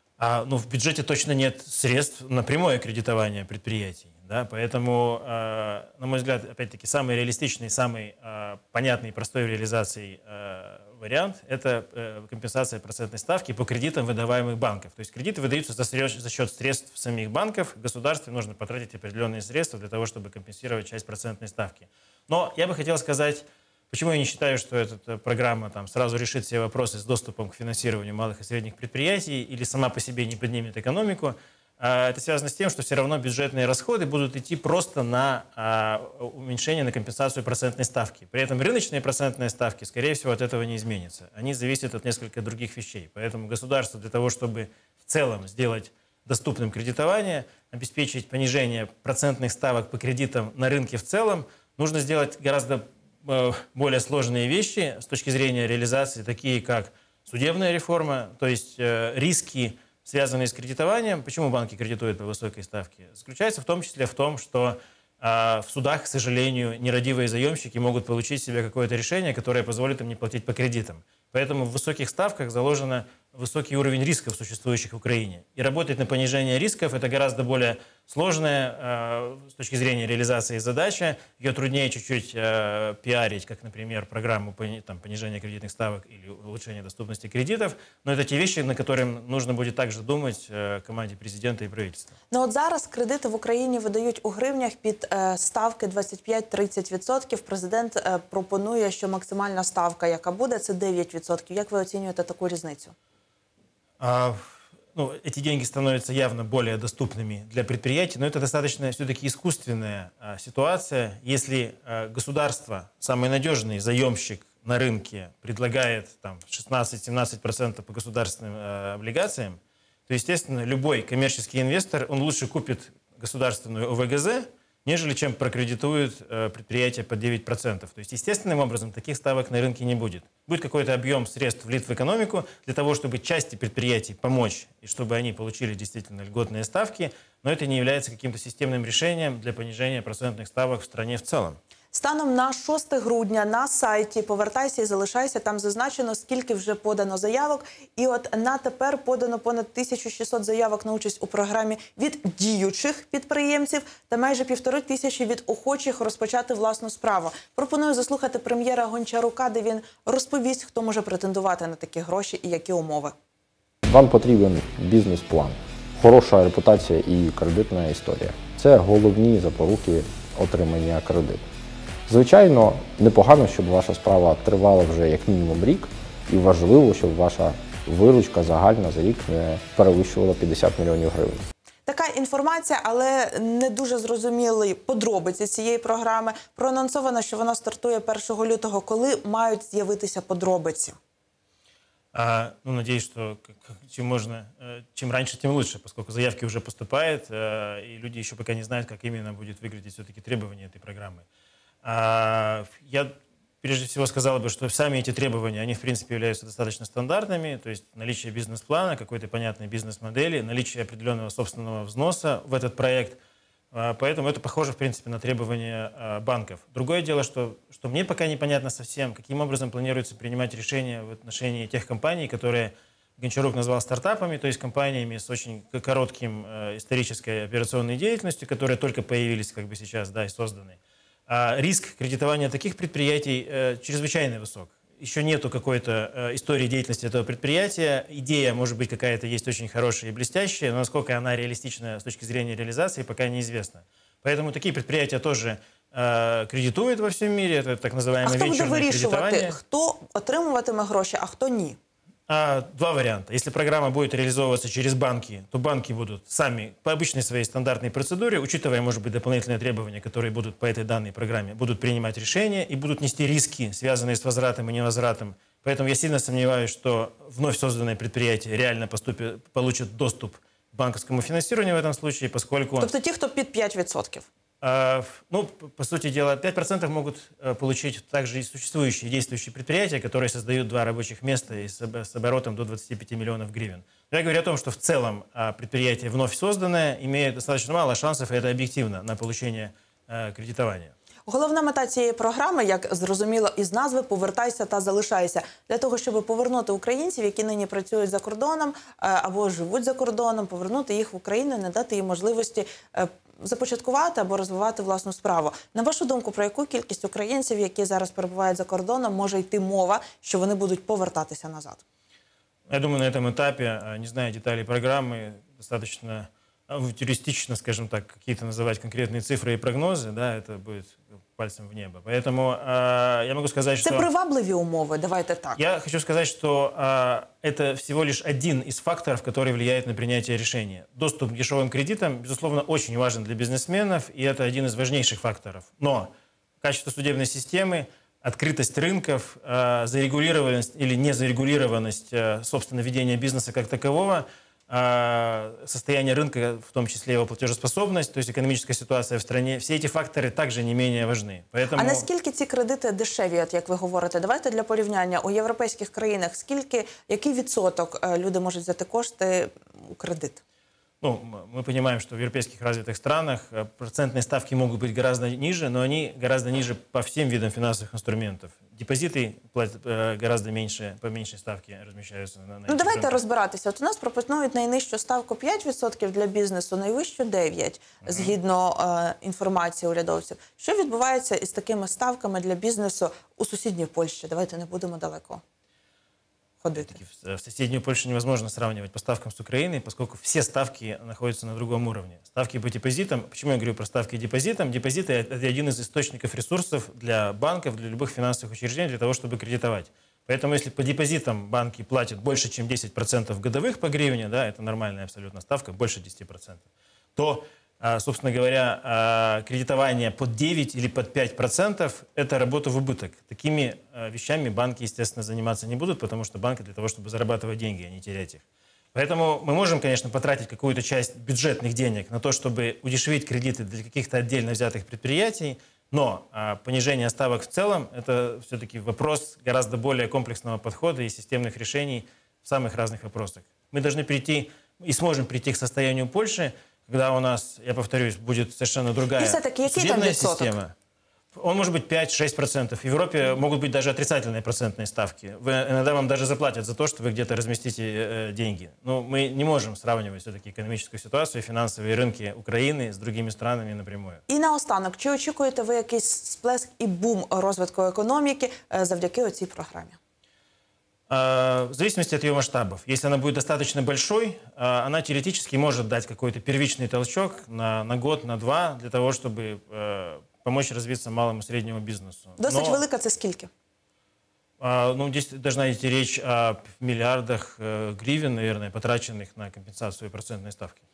А, ну, в бюджете точно нет средств на прямое кредитование предприятий. Да? Поэтому, э, на мой взгляд, опять-таки, самый реалистичный, самый э, понятный и простой в реализации э, вариант – это э, компенсация процентной ставки по кредитам, выдаваемых банков. То есть кредиты выдаются за, за счет средств самих банков. Государству нужно потратить определенные средства для того, чтобы компенсировать часть процентной ставки. Но я бы хотел сказать, Почему я не считаю, что эта э, программа там, сразу решит все вопросы с доступом к финансированию малых и средних предприятий или сама по себе не поднимет экономику? А, Это связано с тем, что все равно бюджетные расходы будут идти просто на а, уменьшение, на компенсацию процентной ставки. При этом рыночные процентные ставки, скорее всего, от этого не изменятся. Они зависят от нескольких других вещей. Поэтому государство для того, чтобы в целом сделать доступным кредитование, обеспечить понижение процентных ставок по кредитам на рынке в целом, нужно сделать гораздо более сложные вещи с точки зрения реализации, такие как судебная реформа, то есть э, риски, связанные с кредитованием. Почему банки кредитуют по высокой ставке? Заключается в том числе в том, что а, в судах, к сожалению, нерадивые заемщики могут получить себе какое-то решение, которое позволит им не платить по кредитам. Поэтому в высоких ставках заложено высокий уровень рисков, существующих в Украине. И работать на понижение рисков – это гораздо более сложная э, с точки зрения реализации задача. Ее труднее чуть-чуть э, пиарить, как, например, программу там, понижения кредитных ставок или улучшения доступности кредитов. Но это те вещи, на которым нужно буде також думати э, команді президента і правительства. Ну от зараз кредити в Україні видають у гривнях під э, ставки 25-30%. Президент е, пропонує, що максимальна ставка, яка буде, це 9%. Як ви оцінюєте таку різницю? А... ну, эти деньги становятся явно более доступными для предприятий, но это достаточно все-таки искусственная а, ситуация. Если а, государство, самый надежный заемщик на рынке, предлагает там 16-17% по государственным а, облигациям, то, естественно, любой коммерческий инвестор, он лучше купит государственную ОВГЗ, нежели чем прокредитует э, предприятие по 9%. То есть, естественным образом, таких ставок на рынке не будет. Будет какой-то объем средств влит в экономику для того, чтобы части предприятий помочь, и чтобы они получили действительно льготные ставки, но это не является каким-то системным решением для понижения процентных ставок в стране в целом. Станом на 6 грудня на сайті Повертайся і залишайся. Там зазначено, скільки вже подано заявок. І от на тепер подано понад 1600 заявок на участь у програмі від діючих підприємців та майже півтори тисячі від охочих розпочати власну справу. Пропоную заслухати прем'єра Гончарука, де він розповість, хто може претендувати на такі гроші і які умови. Вам потрібен бізнес-план, хороша репутація і кредитна історія. Це головні запоруки отримання кредиту. Звичайно, непогано, щоб ваша справа тривала вже як мінімум рік, і важливо, щоб ваша виручка загальна за рік не перевищувала 50 мільйонів гривень. Така інформація, але не дуже зрозумілі подробиці цієї програми. Проанонсовано, що вона стартує 1 лютого. Коли мають з'явитися подробиці? А, ну, надеюсь, що чим можна е, чим раніше, тим лучше, поскольку заявки вже поступають, е, і люди еще пока не знают, как именно будет выглядеть все-таки требования этой программы. А, Я прежде всего сказал бы, что сами эти требования, они в принципе являются достаточно стандартными, то есть наличие бизнес-плана, какой-то понятной бизнес-модели, наличие определенного собственного взноса в этот проект. А, Поэтому это похоже, в принципе, на требования а, банков. Другое дело, что, что мне пока непонятно совсем, каким образом планируется принимать решения в отношении тех компаний, которые Гончарук назвал стартапами, то есть компаниями с очень коротким э, исторической операционной деятельностью, которые только появились как бы сейчас, да, и созданы. А, риск кредитования таких предприятий э, чрезвычайно высок. Еще нету какой-то э, истории деятельности этого предприятия. Идея, может быть, какая-то есть очень хорошая и блестящая, но насколько она реалистична с точки зрения реализации, пока неизвестно. Поэтому такие предприятия тоже э, кредитуют во всем мире, это так називаємо вечірне кредитование. А кто буде вирішувати, хто отримуватиме гроші, а кто не? А, два варианта. Если программа будет реализовываться через банки, то банки будут сами по обычной своей стандартной процедуре, учитывая, может быть, дополнительные требования, которые будут по этой данной программе, будут принимать решения и будут нести риски, связанные с возвратом и невозвратом. Поэтому я сильно сомневаюсь, что вновь созданное предприятие реально поступит, получит доступ к банковскому финансированию в этом случае, поскольку... Тобто ті, хто під 5%. Э, ну, по сути дела, 5% могут э, получить также и существующие, действующие предприятия, которые создают два рабочих места и с оборотом до 25 миллионов гривен. Но я говорю о том, что в целом предприятия вновь созданное имеет достаточно мало шансов, и это объективно, на получение э, кредитования. Головна мета цієї програми, як зрозуміло із назви, повертайся та залишайся для того, щоб повернути українців, які нині працюють за кордоном е, або живуть за кордоном, повернути їх в Україну, надати їм можливості е, започаткувати або розвивати власну справу. На вашу думку, про яку кількість українців, які зараз перебувають за кордоном, може йти мова, що вони будуть повертатися назад? Я думаю, на этом етапі не знаю деталей програми, достаточно авантюристично, скажімо так, які то называть конкретні цифри і прогнози. да, это будет пальцем в небо. Поэтому э, я могу сказать, Це что... привабливі умови. Давайте так. Я хочу сказать, что а, это всего лишь один из факторов, который влияет на принятие решения. Доступ к дешевым кредитам, безусловно, очень важен для бизнесменов, и это один из важнейших факторов. Но качество судебной системы, открытость рынков, а, зарегулированность или незарегулированность, а, собственно, ведения бизнеса как такового, Э, состояние рынка, в том числе его платежеспособность, то есть экономическая ситуация в стране, все эти факторы также не менее важны. Поэтому... А наскільки ці кредити дешевіють, як ви говорите? Давайте для порівняння у європейських країнах скільки, який відсоток е, люди можуть взяти кошти у кредит? ну, мы понимаем, что в европейских развитых странах э, процентные ставки могут быть гораздо ниже, но они гораздо ниже по всем видам финансовых инструментов. Депозити платять э, гораздо менше по меншій ставки розміщаються на ну давайте ринках. розбиратися. От у нас пропонують найнижчу ставку 5% для бізнесу, найвищу 9%, згідно э, е, інформації урядовців. Що відбувається із такими ставками для бізнесу у сусідній Польщі? Давайте не будемо далеко. Ходити. В- В соседнюю Польшу невозможно сравнивать по ставкам с Украиной, поскольку все ставки находятся на другом уровне. Ставки по депозитам, почему я говорю про ставки депозитам? Депозиты – это один из источников ресурсов для банков, для любых финансовых учреждений, для того, чтобы кредитовать. Поэтому если по депозитам банки платят больше, чем 10% годовых по гривне, да, это нормальная абсолютно ставка, больше 10%, то, собственно говоря, а, кредитование под 9 или под 5% – это работа в убыток. Такими а, вещами банки, естественно, заниматься не будут, потому что банки для того, чтобы зарабатывать деньги, а не терять их. Поэтому мы можем, конечно, потратить какую-то часть бюджетных денег на то, чтобы удешевить кредиты для каких-то отдельно взятых предприятий, но а, понижение ставок в целом – это все-таки вопрос гораздо более комплексного подхода и системных решений в самых разных вопросах. Мы должны прийти и сможем прийти к состоянию Польши, когда у нас, я повторюсь, будет совершенно другая все-таки, судебная система, он может быть 5-6%. В Европе могут быть даже отрицательные процентные ставки. Вы, иногда вам даже заплатят за то, что вы где-то разместите э, деньги. Но мы не можем сравнивать все-таки экономическую ситуацию финансовые рынки Украины с другими странами напрямую. И на наостанок, чи очікуєте ви якийсь сплеск и бум розвитку економіки завдяки этой программе? Э, в зависимости от ее масштабов. Если она будет достаточно большой, э, она теоретически может дать какой-то первичный толчок на, на год, на два, для того, чтобы э, помочь развиться малому и среднему бизнесу. Достаточно Но... велика – Сколько? скільки? А, ну, здесь должна идти речь о миллиардах гривен, наверное, потраченных на компенсацию процентной ставки.